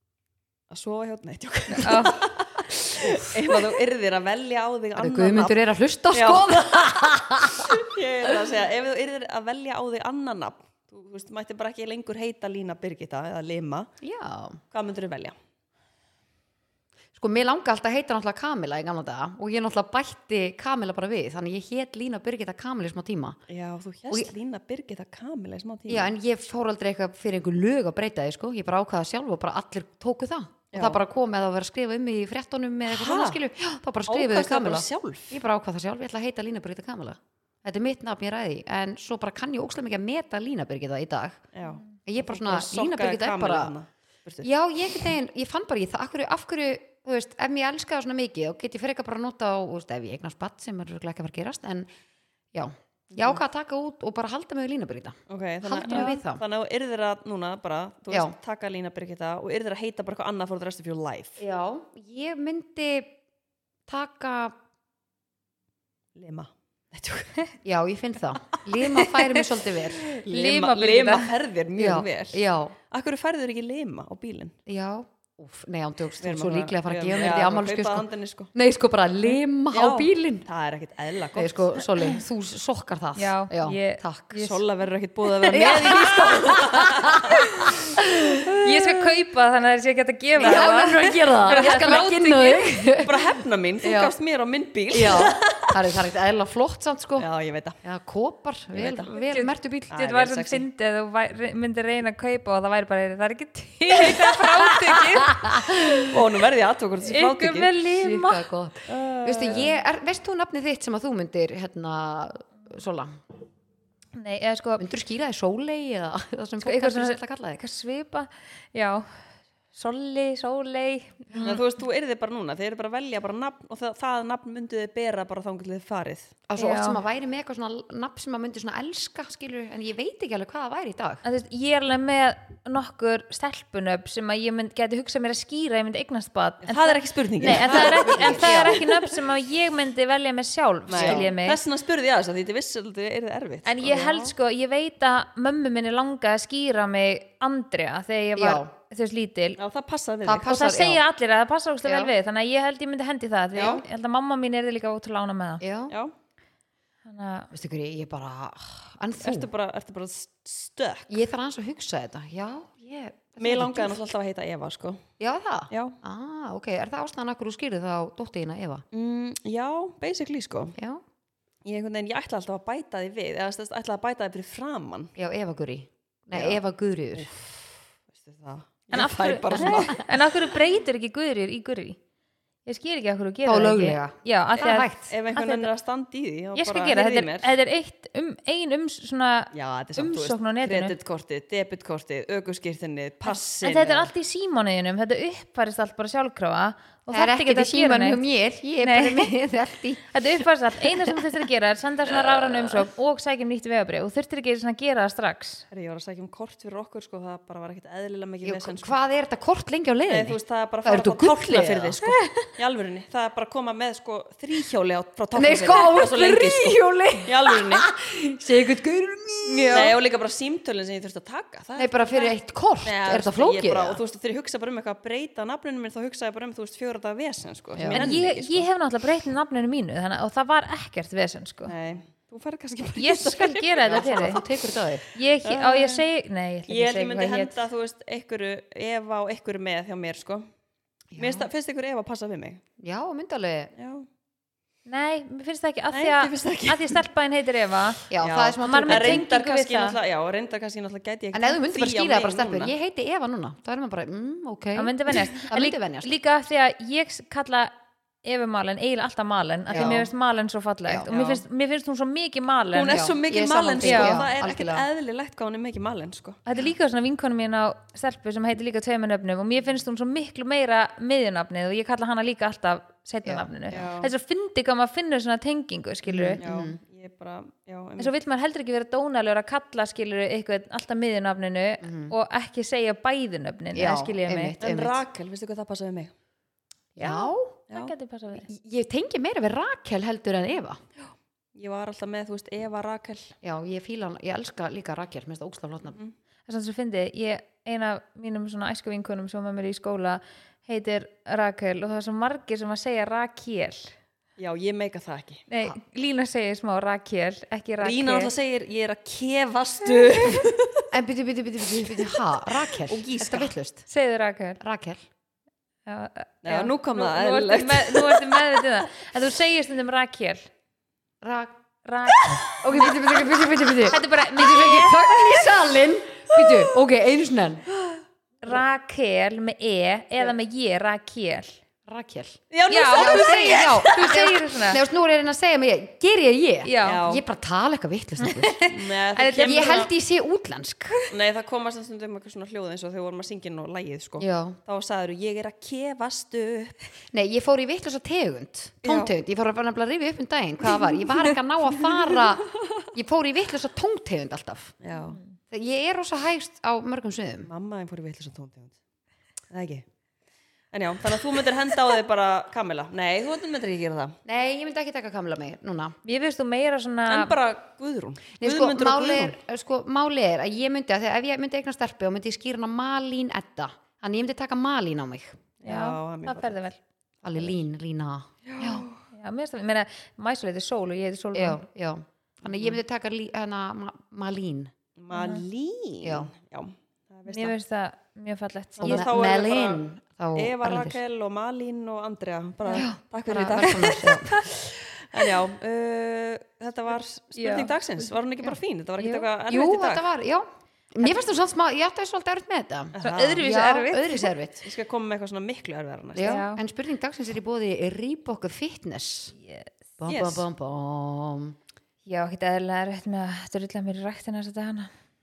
að sofa hjá neitt jók. Ó, Ef að þú yrðir að velja á þig þetta annan guðmyndur er að hlusta Já. sko nafn Ég er að segja, ef þú yrðir að velja á þig annan nafn Þú þú veist, mætti bara ekki lengur heita Lína Birgitta eða Lima já, Hvað myndur þú velja? sko, mér langa alltaf að heita náttúrulega Kamila í gamla daga og ég náttúrulega bætti Kamila bara við þannig ég hét Lína Birgitta Kamila í smá tíma Já, þú Og hérst Lína Birgitta Kamila í smá tíma já, en ég fór aldrei eitthvað fyrir einhver lög að breyta því, sko, ég bara ákvaða sjálf og bara allir tóku það Já. og það bara kom eða að vera að skrifa um mig í fréttunum eða eitthvað Ha? svona skilu, já, þá bara skrifuðu Ákvaðstu það Kamila bara sjálf? ég bara ákvað það sjálf, ég ætla að heita Lína Birgitta Kamila þetta er mitt nafn ég ræði en svo bara kann ég ókslega mikið að meta Lína Birgitta í dag Já. ég er bara svona, Lína Birgitta er bara já, ég, einhvern veginn, ég fann bara ég það, af hverju, af hverju, þú veist, ef mér elska það svona mikið þá get ég fyrir eitthvað bara að nota á, þú veist, ef ég eignast batt sem er örugglega ekki að fara að gerast en já, ég ákvað að taka út og bara halda mig við Lína Birgitta okay, Haldum við við þá? Þannig að þú yrðir að núna bara, þú Já. veist, taka Lína Birgitta og yrðir að heita bara eitthvað annað for the rest of your life já, ég myndi taka, Lima já, ég finn það Lima færi mig svolítið vel Lima Birgitta. Lima ferðir mjög já, vel já, Akkur færður ekki Lima á bílinn? já, úf, nei, ándjókst Við erum svo fara- líklega að fara að við gefa erum- mér þetta Já, í bara ammálskjöf kaupa sko. handinni, sko. Nei, sko bara lima á Já, bílinn Það er ekkit eðla Nei, gott sko, Soli, þú sokkar það Já, já ég- takk ég- Sola verður ekkit búið að vera Já. með í lísta ég skal kaupa þannig að það sé ekki hægt að gefa Ég það. verður að gera það Ég skal ekki inn á þig Bara hefna mín, þú Já. gafst mér á minn bíl Já, það er það er ekkert eðla flott samt sko Já, ég veit það Já, kopar, vel, veit það. vel mertu bíl Æ, Þetta vel var svona sexy. fyndið að þú væ- myndir reyna að kaupa og það væri bara, það er ekki til þetta frátekið, Ó, nú verði ég aðtökur þessi ykkur frátekir með lima. Sýkka gott Veistu, ég er, veist þú nafnið þitt sem að þú myndir hérna, Sola Nei, eða sko, Myndur skýra þið Sólei eða það sem Sko, eitthvað fólk svona- er að kalla þig eitthvað svipa, já, solli, sólei, Þannig að þú veist, þú yrðir bara núna, þeir eru bara að velja bara nafn og það, það nafn myndu þið bera bara þangar til þið farið Á svo oft Já. sem að væri með eitthvað svona nafn sem að myndi svona elska skilur En ég veit ekki alveg hvað það væri í dag að þú veist, ég er alveg með nokkur stelpunöfn sem að ég mynd, geti hugsað mér að skýra, ég myndi eignast bad. En En, það er ekki spurningin nei, en það er ekki, en það er ekki nöfn sem að ég myndi velja mig sjálf, Nei. skiljið mig. Þess vegna spurði ég aðeins að því þetta vissi að þetta er erfitt En ég held sko, ég veit að mömmu minni langaði að skýra mig Andrea þegar ég var, þú veist, lítil Já, það passar við Það þig. passar, og það já. segja allir að það passa ógstlega Já. vel við þannig að ég held ég myndi hendi það því Já. ég held að mamma mín er líka ótrúlega ána með það Já, Já, þannig að veistu hverju, ég bara ah, en þú, ertu bara, ertu bara stök ég þarf aðeins að hugsa þetta já, ég Mér langaði náttúrulega alltaf að heita Eva sko já, það, Já, ah, ok, er það ástæðan akkur þú skýrði það á dóttiðina Eva mm, já basically sko já, Ég, einhvern veginn, ég ætla alltaf að bæta því við eða þú veist, ætla að bæta því fyrir framann já, Eva Guri nei, Já. Eva Guriður Veistu það? En Ég af fæ hverju- bara svona en af hverju breytir ekki guðrýr í guðrýr ég skýr ekki af hverju þú gerir Þá það ekki löglega. já, af því Það er að- hægt. Ef einhvern veginn er að standa í því þá ég skal bara gera, heyrðu í þetta mér. er, þetta er eitt um, ein um svona Já, þetta er samt, þú umsókn á veist, netinu. kreditkortið, debitkortið, aukuskirtinni, passin en þetta er allt í símónuðinum, þetta uppfærist allt bara sjálfkrafa það og er þarft ekkert í að gera síman hjá neitt. mér ég er Nei. bara með allt í Þetta er uppfærsall, eina sem þú þurftir að gera er senda svona ráran umsók og sækja um nýtt vegabrið og þurftir ekki svona að gera það strax Herri, ég var að sækja um kort fyrir okkur sko, það bara var ekkert eðlilega mikið Jú, vesen, sko. hvað er þetta kort lengi á Nei, þú leiðinni? veist, það er bara að Það fara eru frá þú gullið tálkna fyrir eða? þið sko, í alvörunni það er bara að koma með sko þrýhjóli á, frá tálkna Nei, sko, sko, þrýhjóli í alvörunni Segðu ykkur um gaurunni Nei, og líka bara símtölin sem ég þurfti að taka það Nei, bara fyrir eitt kort, Nei, þú er þetta veist, ég flókið? bara, og eða? þú veist, þegar ég hugsa bara um eitthvað að breyta nafninu minn, þá hugsa ég bara um, þú veist, fjóra dagar vesen, sko. sem En nenni ég, ekki, sko. ég hef náttúrulega breytið nafninu mínu þannig, að- og það var ekkert vesen sko. Nei, þú færði kannski bara Ég skal gera þetta til Þú þig tekur þetta á þig Ég, á ég segi, nei, ég ætla Ég ekki að held ég segja myndi hvað ég henda, þú veist, einhverju Eva og einhverju með hjá mér, sko. Mér finnst það- finnst ykkur Eva passa við mig? Já, myndalegi Já. Nei, mér finnst það ekki að Nei, því þér finnst það ekki. að, að því stelpaðin heitir Eva Já, Já. það er smá Maður truflun. með En reyndar tengingu við kannski það. náttúrulega, já, reyndar kannski náttúrulega gæti ég En ef þú myndir bara því á skýra það mig bara stelpur, núna. ég heiti Eva núna þá erum við bara, mm, ok það myndi venjast Það En myndi lí- venjast. Líka af því að ég kalla Evu Malen, eiginlega alltaf Malen af því Já. mér finnst Malen svo fallegt Já. og mér Já. finnst, mér finnst hún svo mikið Malen Hún er Já, svo ég mikið er malen, sammála því, sko, já, það er ekkert algjörlega. eðlilegt hvað hún er mikið malen, sko. Þetta er líka svona vinkonu mín á stelpu sem heitir líka tveimur nöfnum og mér finnst hún svo miklu meira miðjunafnið og ég kalla hana líka alltaf Já, setja Mm, nafninu. já. Þetta er svo fyndi hvað maður finnur svona tengingu, skilur Já, Mhm. ég er bara, já, En svo vill maður heldur ekki vera dónalur að kalla skilur eitthvað alltaf miðjunafninu og ekki segja bæðunöfnin, Mhm. Já, skilur ég mig. einmitt. En Rakel, veistu hvað það passaði mig? Já, Það getur passað við. ég tengi meira við Rakel heldur en Eva Ég var alltaf með, þú veist, Eva Rakel Já, ég fíla hann, ég elska líka Rakel mér finnst það ógstaflotna mm. Það er svona svo fyndi, ég, eina af mínum svona æsku vinkunum sem var með mér í skóla heitir Rakel og það er svo margir sem að segja Rakel. Já, ég meika það ekki Nei, Lína segir smá Rakel, ekki Rakel. Lína alltaf segir, ég er að kefastu Ég En byrju, byrju, byrju, byrju, byrju, ha, Rakel Og Þetta gíska. vittlust, segir Rakel. Rakel Já, Nei, nú kom það nú, nú ertu eðlilegt. með, nú ertu meðvitið um það en þú segir stundum Rakel Rak Rakel Ok, byrju, byrju, byrju, byrju, byrju þetta er bara Þú með fengir þögn í salin Byrju, ok, einu snenn Rakel með E eða með J Rakel Rakel Já, nú sagði þú þú segir- segir, já. þú segir svona Nei, og snúr er henni að segja mig, ger ég ég? já, Já. Ég bara tala eitthvað vittlust Nei, En það, þetta er kemur, Ég held ég sé útlensk nei, það komast að stundum eitthvað svona hljóð eins og þegar vorum að syngja nú lægið sko. Já Þá sagður, ég er að kefastu Nei, ég fór í vittlösa tegund, tóntegund, ég fór að nefnilega að rifja upp um daginn, hvað það var, ég var ekki að ná að fara, ég fór í vittlösa tóntegund alltaf. Já, Ég er rosa hægst á mörgum sviðum. mamma þeim fór í vitlis og tóntegund Það ekki En já, þannig að þú myndir henda á þig bara Kamila Nei, þú myndir ekki gera það Nei, ég myndi ekki taka kamla mig núna. ég veist þú meira svona En bara Guðrún Ah. Nei, sko, Guðmundur og máli er, Guðrún sko, máli er að ég myndi, að þegar ef ég myndi eigna stelpu og myndi ég skýra hana Malín Edda, þannig ég myndi taka Malín á mig. já, Já, mér það ferði vel Alveg Lín, Lína. Já, já, mér finnst það, meina, Mæsul heitir Sól og ég heitir Sól já, já. Þannig ég myndi taka lí, hana, ma, Malín. Malín Já. það veist mér finnst það mjög fallett Og Ég- Ma- þá er það Malín. þá Eva erlendir. Rakel og Malín og Andrea bara takk Bara fyrir í dag velkomnar, já. en já, uh, þetta var spurning dagsins, var hún ekki bara fín þetta var ekki Jú. eitthvað Jú, erfitt í dag þetta var, já Mér fannst þú samt smá, ég átti svolítið erfitt með þetta Aha. öðruvísi erfitt. öðruvísi erfitt ég skal koma með eitthvað svona miklu erfiðar næst já. Já. En spurning dagsins er í bóði Reebok Fitness bom, Yes. bom, bom, bom. já, ekki eðlilega rétt með að drulla mér í ræktina þess að dagana